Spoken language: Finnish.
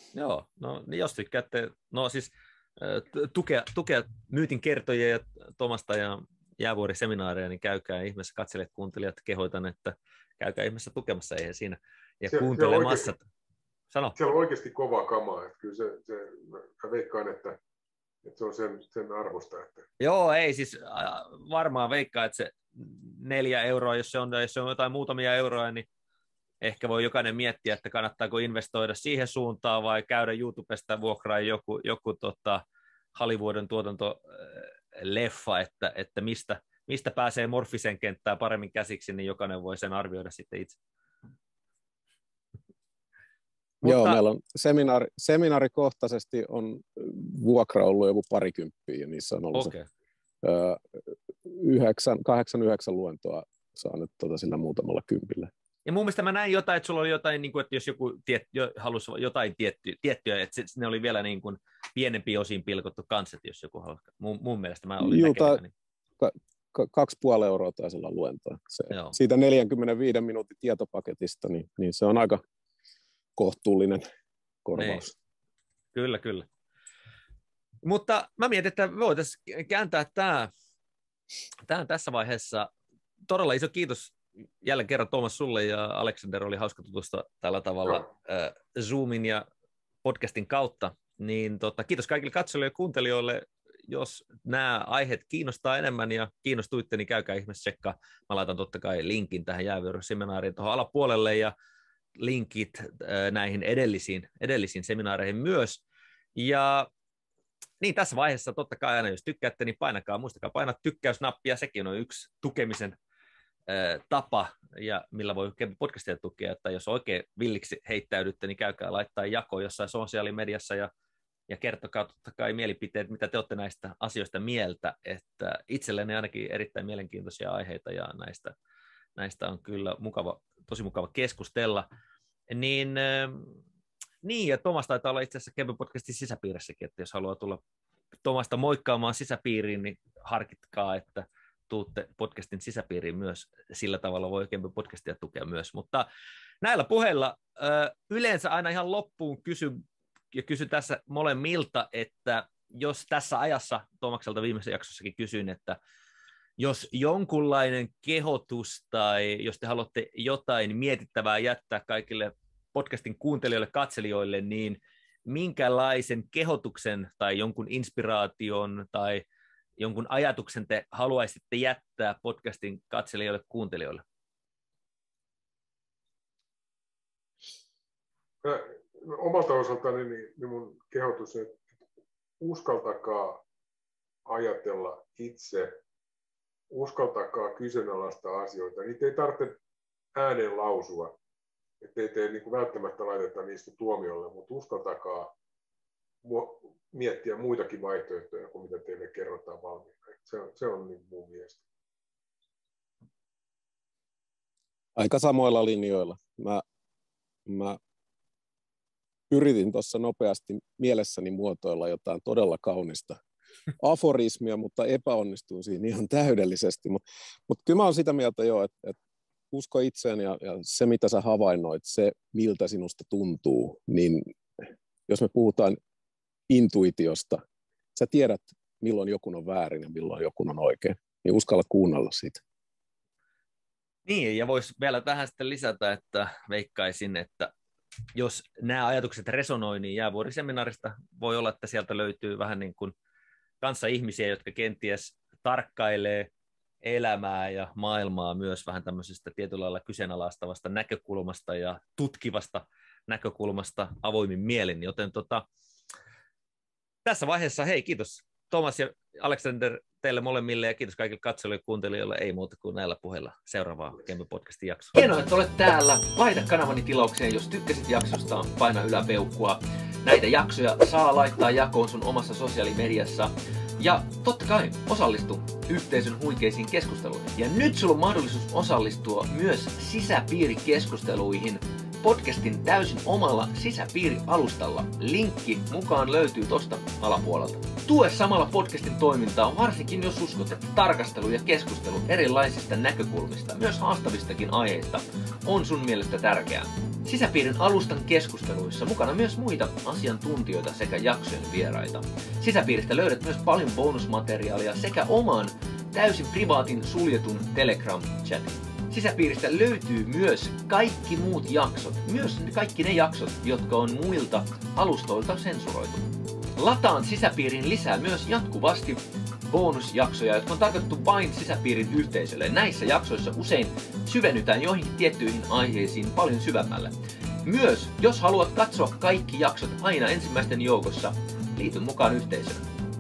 Joo, no niin jos tykkäätte, no siis tukea, tukea myytin kertojia ja Tomasta ja jäävuoriseminaareja, niin käykää ihmeessä katselijat, kuuntelijat, kehoitan, että käykää ihmeessä tukemassa, eihän siinä, ja se, kuuntelemassa. Se oikeasti, Sano. Siellä on oikeasti kova kamaa, että kyllä se, se mä veikkaan, että, että se on sen, sen arvosta. Että... Joo, ei siis varmaan veikkaa, että se neljä euroa, jos se on, jos se on jotain muutamia euroja, niin ehkä voi jokainen miettiä, että kannattaako investoida siihen suuntaan vai käydä YouTubesta vuokraa joku, joku tota, Hollywoodin tuotanto leffa, että, että mistä, mistä pääsee morfisen kenttään paremmin käsiksi, niin jokainen voi sen arvioida sitten itse. Mutta... Joo, meillä on seminaari, seminaarikohtaisesti on vuokra ollut joku parikymppiä, ja niissä on ollut okay. se, yhdeksän, kahdeksan, yhdeksän luentoa saaneet tuota sillä muutamalla kympillä. Ja mun mielestä mä näin jotain, että sulla oli jotain, niin kuin, että jos joku tiet, jo, halusi jotain tiettyä, tiettyä että ne oli vielä niin kuin pienempi osiin pilkottu kanssa, jos joku halusi. Mun, mun mielestä mä olin Juta, niin... ka, ka, kaksi puoli euroa taisi olla luentoa. Se, siitä 45 minuutin tietopaketista, niin, niin se on aika kohtuullinen korvaus. Niin. Kyllä, kyllä. Mutta mä mietin, että voitaisiin kääntää tämä, tämä tässä vaiheessa. Todella iso kiitos jälleen kerran Tuomas sulle ja Alexander oli hauska tutustua tällä tavalla äh, Zoomin ja podcastin kautta. Niin tota, kiitos kaikille katsojille ja kuuntelijoille. Jos nämä aiheet kiinnostaa enemmän ja kiinnostuitte, niin käykää ihmeessä tsekkaa. Mä laitan totta kai linkin tähän jäävyöryseminaariin tuohon alapuolelle ja linkit äh, näihin edellisiin, edellisiin seminaareihin myös. Ja niin tässä vaiheessa totta kai aina, jos tykkäätte, niin painakaa, muistakaa painaa tykkäysnappia, sekin on yksi tukemisen tapa, ja millä voi podcastia tukea, että jos oikein villiksi heittäydytte, niin käykää laittaa jako jossain sosiaalimediassa ja, ja kertokaa totta kai mielipiteet, mitä te olette näistä asioista mieltä, että itselleni ainakin erittäin mielenkiintoisia aiheita ja näistä, näistä on kyllä mukava, tosi mukava keskustella. Niin, niin ja Tomas taitaa olla itse asiassa Kevin podcastin sisäpiirissäkin, että jos haluaa tulla Tomasta moikkaamaan sisäpiiriin, niin harkitkaa, että tuutte podcastin sisäpiiriin myös. Sillä tavalla voi oikein podcastia tukea myös. Mutta näillä puheilla yleensä aina ihan loppuun kysy, ja kysy tässä molemmilta, että jos tässä ajassa, Tomakselta viimeisessä jaksossakin kysyin, että jos jonkunlainen kehotus tai jos te haluatte jotain mietittävää jättää kaikille podcastin kuuntelijoille, katselijoille, niin minkälaisen kehotuksen tai jonkun inspiraation tai jonkun ajatuksen te haluaisitte jättää podcastin katselijoille, kuuntelijoille? Omalta osaltani niin, niin mun kehotus, että uskaltakaa ajatella itse, uskaltakaa kyseenalaista asioita. Niitä ei tarvitse ääneen lausua, ettei tee niin välttämättä laiteta niistä tuomiolle, mutta uskaltakaa miettiä muitakin vaihtoehtoja kuin mitä teille kerrotaan valmiina. Se on, se on niin mun mielestä. Aika samoilla linjoilla. Mä, mä yritin tuossa nopeasti mielessäni muotoilla jotain todella kaunista aforismia, mutta epäonnistuin siinä ihan täydellisesti. Mutta mut kyllä mä olen sitä mieltä jo, että, että usko itseen ja, ja se, mitä sä havainnoit, se, miltä sinusta tuntuu, niin jos me puhutaan intuitiosta. Sä tiedät, milloin joku on väärin ja milloin joku on oikein. Niin uskalla kuunnella sitä. Niin, ja voisi vielä tähän sitten lisätä, että veikkaisin, että jos nämä ajatukset resonoi, niin jäävuoriseminaarista voi olla, että sieltä löytyy vähän niin kuin kanssa ihmisiä, jotka kenties tarkkailee elämää ja maailmaa myös vähän tämmöisestä tietyllä lailla kyseenalaistavasta näkökulmasta ja tutkivasta näkökulmasta avoimin mielin, joten tota, tässä vaiheessa hei, kiitos Thomas ja Alexander teille molemmille ja kiitos kaikille katsojille ja kuuntelijoille. Ei muuta kuin näillä puheilla seuraavaa Kempe Podcastin jaksoa. Hienoa, että olet täällä. Laita kanavani tilaukseen, jos tykkäsit jaksosta, paina yläpeukkua. Näitä jaksoja saa laittaa jakoon sun omassa sosiaalimediassa. Ja totta kai osallistu yhteisön huikeisiin keskusteluihin. Ja nyt sulla on mahdollisuus osallistua myös sisäpiirikeskusteluihin podcastin täysin omalla sisäpiirialustalla. Linkki mukaan löytyy tosta alapuolelta. Tue samalla podcastin toimintaa, varsinkin jos uskot, että tarkastelu ja keskustelu erilaisista näkökulmista, myös haastavistakin aiheista, on sun mielestä tärkeää. Sisäpiirin alustan keskusteluissa mukana myös muita asiantuntijoita sekä jaksojen vieraita. Sisäpiiristä löydät myös paljon bonusmateriaalia sekä oman täysin privaatin suljetun Telegram-chatin. Sisäpiiristä löytyy myös kaikki muut jaksot, myös kaikki ne jaksot, jotka on muilta alustoilta sensuroitu. Lataan sisäpiirin lisää myös jatkuvasti bonusjaksoja, jotka on tarkoitettu vain sisäpiirin yhteisölle. Näissä jaksoissa usein syvennytään joihinkin tiettyihin aiheisiin paljon syvemmälle. Myös, jos haluat katsoa kaikki jaksot aina ensimmäisten joukossa, liity mukaan yhteisöön.